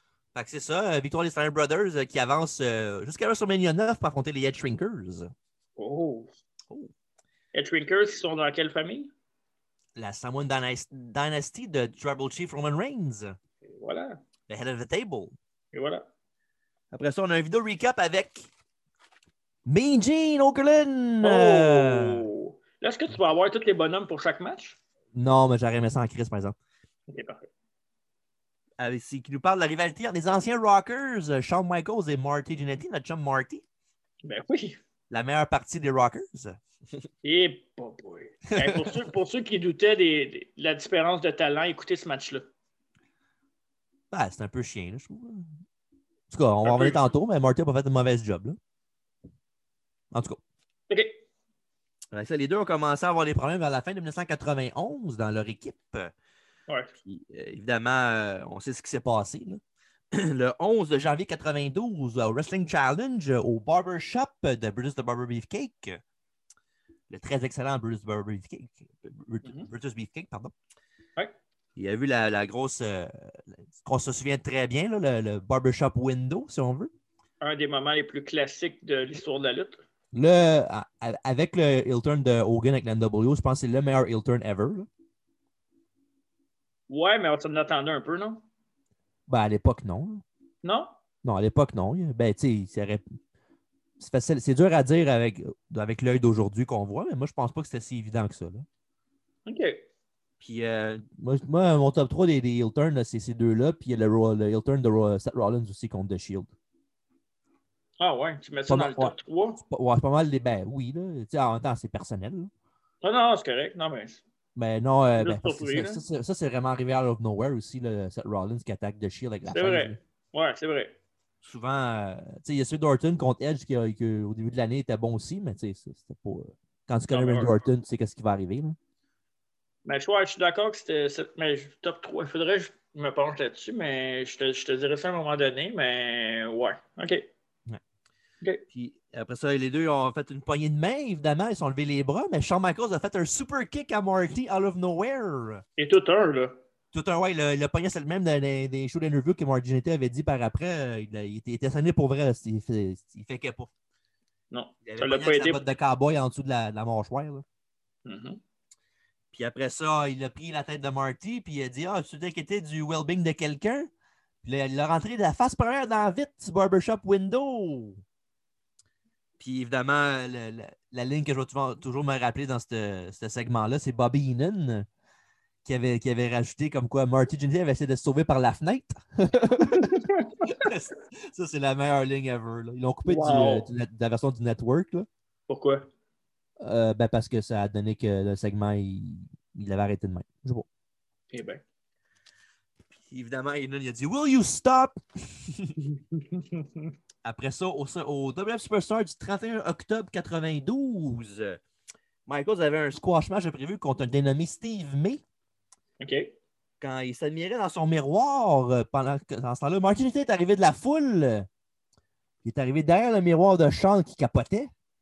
Fait que c'est ça, euh, victoire des Steiner Brothers euh, qui avance euh, jusqu'à WrestleMania 9 pour affronter les Head Shrinkers. Oh. Oh. Et Trinkers, ils sont dans quelle famille? La Samoan Dynas- Dynasty de Tribal Chief Roman Reigns, Et voilà. le Head of the Table. Et voilà. Après ça, on a un vidéo recap avec Mean Gene Okerlund. Euh, Oh! Là, est-ce que tu vas avoir tous les bonhommes pour chaque match? Non, mais j'aurais aimé ça en crise, par exemple. Ok, parfait. Avec, c'est- qui nous parle de la rivalité entre les anciens Rockers, euh, Shawn Michaels et Marty Jannetty, notre chum Marty. Ben oui. La meilleure partie des Rockers. Et bah, boy. Hey, pour, ceux, pour ceux qui doutaient des- des- de la différence de talent, écoutez ce match-là. Ah, c'est un peu chien, là, je trouve. là. En tout cas, on va Un en revenir peu. tantôt, mais Marty n'a pas fait de mauvaise job. Là. En tout cas. OK. Avec ça, les deux ont commencé à avoir des problèmes vers la fin de 1991 dans leur équipe. Ouais. Puis, euh, évidemment, euh, on sait ce qui s'est passé. là. Le 11 de janvier 92, au Wrestling Challenge euh, au Barbershop de Brutus the Barber Beefcake. Le très excellent Brutus the Barber Beefcake. Brutus, Mhm. Brutus Beefcake, pardon. Ouais. Il a vu la, la grosse. euh, la- qu'on se souvient très bien, là, le, le Barbershop Window, si on veut. Un des moments les plus classiques de l'histoire de la lutte. Le, a- a- avec le heel turn de Hogan avec la NWO, je pense que c'est le meilleur heel turn ever. là. Ouais, mais on s'en attendait un peu, non? Ben, à l'époque, non. là. Non? Non, à l'époque, non. Il- Ben, tu sais, ça aurait- c'est facile- c'est dur à dire avec, avec l'œil d'aujourd'hui qu'on voit, mais moi, je pense pas que c'était si évident que ça. là. OK. Puis, euh, moi, je- moi, mon top 3 des, des heel turns, là, c'est ces deux-là. Puis, il y a le, Ro- le heel turn de Ro- Seth Rollins aussi contre The Shield. Ah ouais, tu mets ça Pas dans mal, le top 3. C'est pas, ouais, c'est pas mal des. Ben, oui, là. Tu sais, en même temps, c'est personnel. là. Non, Ah, non, c'est correct. Non, mais Mais non, euh, ben, Juste pour hein. parce que trouver, ça, là. ça, c'est- ça, c'est vraiment arrivé out of nowhere aussi, là, Seth Rollins qui attaque The Shield avec la C'est chaise, vrai. là. ouais, c'est vrai. Souvent, euh, tu sais, il y a celui d'Orton contre Edge qui, a- qui, au début de l'année, était bon aussi, mais tu sais, c'est- c'était pas. euh, Quand tu connais Non, mais Randy ouais. Orton, tu sais qu'est-ce qui va arriver. là. Mais je, ouais, je suis d'accord que c'était. c'est- Mais je- top 3. Il faudrait que je me penche là-dessus, mais je te, je te dirais ça à un moment donné, mais ouais. OK. Puis après ça, les deux ont fait une poignée de main, évidemment. Ils sont levés les bras, mais Shawn Michaels a fait un super kick à Marty out of nowhere. Et tout un, là. Tout un ouais, le, le poignet, c'est le même dans les- des shows d'interview que Marty Jannetty avait dit par après. euh, Il, a- il était, il était sonné pour vrai. là, c'est- Il, fait- il fait qu'il pas. Non. Il Ça avait l'a pogné pas avec aidé. la botte de cowboy en dessous de la, de la mâchoire. là. Mhm. Puis après ça, ah, il a pris la tête de Marty, puis il a dit Ah, tu t'inquiétais du well-being de quelqu'un Puis là, il l'a rentré de la face première dans vite, petit barbershop window. Puis évidemment, le- le- la ligne que je vais toujours, toujours me rappeler dans ce ce segment-là, c'est Bobby Heenan qui avait, qui avait rajouté comme quoi Marty Jannetty avait essayé de se sauver par la fenêtre. ça, c'est la meilleure ligne ever. là. Ils l'ont coupé du- euh, Wow. du net- de la version du network. là. Pourquoi? Euh, ben, parce que ça a donné que le segment, il, il avait arrêté de même. Je sais pas. Eh bien. Puis évidemment, Heenan, il a dit Will you stop? Après ça, au, au WF Superstar du 31 octobre 92, Michaels avait un squash match de prévu contre un dénommé Steve May. OK. Quand il s'admirait dans son miroir euh, pendant que, dans ce temps-là, Martin Luther est arrivé de la foule. Il est arrivé derrière le miroir de Sean qui capotait.